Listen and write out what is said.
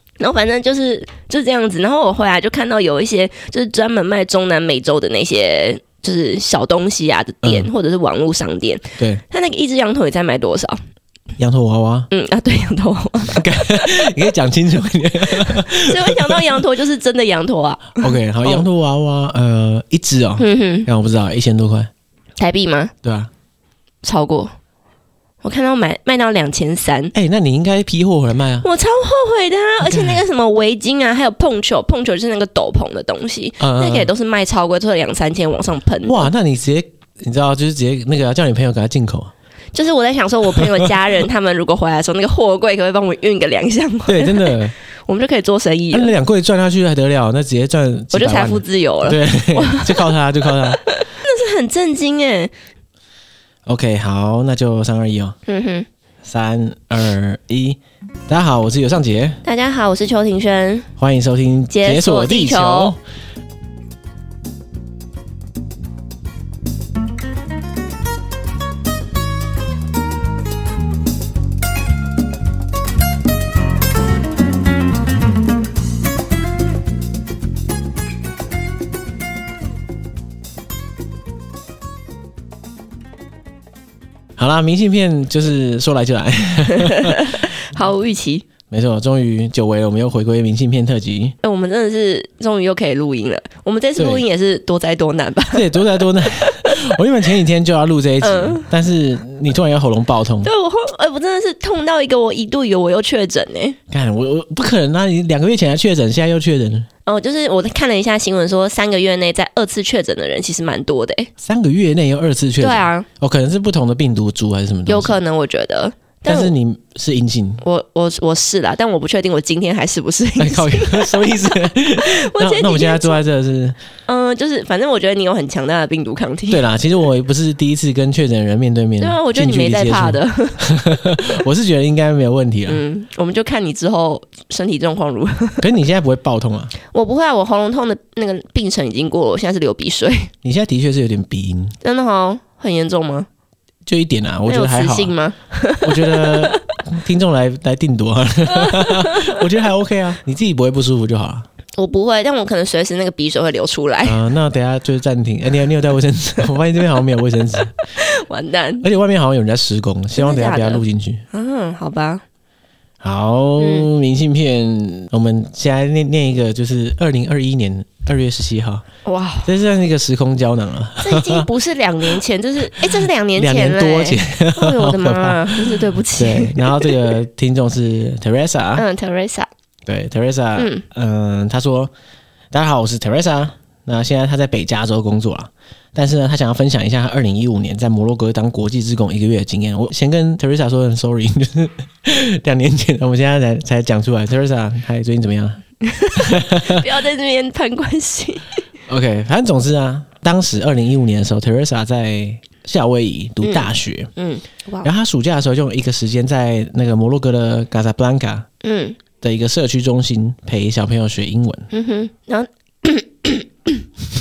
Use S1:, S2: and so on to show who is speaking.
S1: 然后反正就是就是这样子。然后我回来就看到有一些就是专门卖中南美洲的那些就是小东西啊的店，
S2: 嗯
S1: 或者是网络商店，
S2: 对，
S1: 他那个一只羊驼也在卖多少？
S2: 羊驼娃娃，
S1: 嗯啊，对，羊 驼。
S2: 你可以讲清楚一点。
S1: 所以我想到羊驼就是真的羊驼啊，
S2: OK，好，羊驼娃娃，呃，一只哦，
S1: 哼哼，
S2: 让我不知道，一千多块，
S1: 台币吗？
S2: 对啊。
S1: 超过，我看到买卖到两千三。
S2: 哎，那你应该批货回来卖啊。
S1: 我超后悔的、
S2: 嗯
S1: 啊，而且那个什么围巾啊，还有碰球，碰球就是那个斗篷的东西，
S2: 嗯
S1: 那
S2: 嗯
S1: 个也都是卖超过，就是两三千往上喷。
S2: 哇，那你直接，你知道，就是直接那个叫你朋友给他进口。
S1: 就是我在想说，我朋友家人他们如果回来的时候，那个货柜可不可以帮我们运个两 箱回
S2: 对，
S1: 来？
S2: 真的，
S1: 我们就可以做生意
S2: 啊那
S1: 了。
S2: 两柜赚下去还得了？那直接赚几
S1: 我就
S2: 百
S1: 财
S2: 万
S1: 富自由了，
S2: 对， 就靠他，就靠他。
S1: 这很震惊哎。
S2: OK，好，那就三二一哦，
S1: 嗯哼，
S2: 三二一，大家好，我是尤尚杰，
S1: 大家好，我是邱庭轩。
S2: 欢迎收听《
S1: 解锁地球
S2: 球》。好啦，明信片就是说来就来，
S1: 毫无预期，
S2: 没错，终于久违了，我们又回归明信片特辑。
S1: 哎、我们真的是终于又可以录音了。我们这次录音也是多灾多难吧？
S2: 对，多才多难。我原本前几天就要录这一集，
S1: 嗯
S2: 但是你突然要喉咙爆痛，
S1: 对我后，哎、我真的是痛到一个，我一度以为我又确诊呢。
S2: 看我我不可能啊！你两个月前还确诊，现在又确诊了，
S1: 哦，就是我看了一下新闻说，三个月内在二次确诊的人其实蛮多的、欸。
S2: 三个月内又二次确
S1: 对
S2: 诊，
S1: 啊，
S2: 哦，可能是不同的病毒株还是什么东西，
S1: 有可能我觉得，
S2: 但
S1: 但
S2: 是你是 阴性，
S1: 我我我是啦，但我不确定我今天还是不是
S2: 哎
S1: 阴性。
S2: 靠， 什么意思？
S1: 我
S2: 那
S1: 前
S2: 那我
S1: 几
S2: 现在
S1: 天
S2: 坐在 这是，
S1: 嗯、就是反正我觉得你有很强大的病毒抗体。
S2: 对啦，其实我也不是第一次跟确诊人面对面，
S1: 对啊，我觉得你
S2: 近
S1: 没
S2: 距离
S1: 在
S2: 接触
S1: 怕，的。
S2: 我是觉得应该没有问题啊。
S1: 嗯，我们就看你之后身体状况如何。
S2: 可是你现在不会爆痛啊？
S1: 我不会啊，我喉咙痛的那个病程已经过了，我现在是流鼻水，
S2: 你现在的确是有点鼻音，
S1: 真的哦，很严重吗？
S2: 就一点啊，我
S1: 那
S2: 觉
S1: 有
S2: 得还
S1: 磁
S2: 好啊、
S1: 性吗？
S2: 我觉得听众来来定夺啊， 我觉得还 OK 啊，你自己不会不舒服就好了。
S1: 我不会，但我可能随时那个鼻水会流出来，
S2: 啊、那等一下就是暂停。哎、你有你有带卫生纸？ 我发现这边好像没有卫生纸，
S1: 完蛋。
S2: 而且外面好像有人在施工，希望等一下
S1: 真的
S2: 不
S1: 假
S2: 要
S1: 的
S2: 录进去。
S1: 嗯，好吧，
S2: 好，
S1: 嗯
S2: 明信片，我们现在念念一个，就是二零二一年二月十七号，
S1: 哇，
S2: 这算是一个时空胶囊啊，
S1: 这已经不是两年前， 这是哎、这是两年
S2: 两
S1: 前、欸，
S2: 年多前。
S1: 哎呦我的妈
S2: 好
S1: 啊，真是对不起。
S2: 对，然后这个听众是 Teresa，、
S1: 嗯，Teresa，
S2: 对 Teresa，
S1: 嗯
S2: 嗯，他说：“大家好，我是 Teresa。那现在他在北加州工作啦，但是呢，他想要分享一下他二零一五年在摩洛哥当国际职工一个月的经验。我先跟 Teresa 说很 sorry，就是 两年前，我们现在才才讲出来。Teresa，嗨，最近怎么样
S1: 不要在这边攀关系。
S2: ？OK，反正总之啊，当时二零一五年的时候，Teresa 在夏威夷读大学，
S1: 嗯，哇，
S2: 然后他暑假的时候就有一个时间在那个摩洛哥的 Casablanca
S1: 嗯
S2: 的一个社区中心陪小朋友学英文。
S1: 嗯哼，然后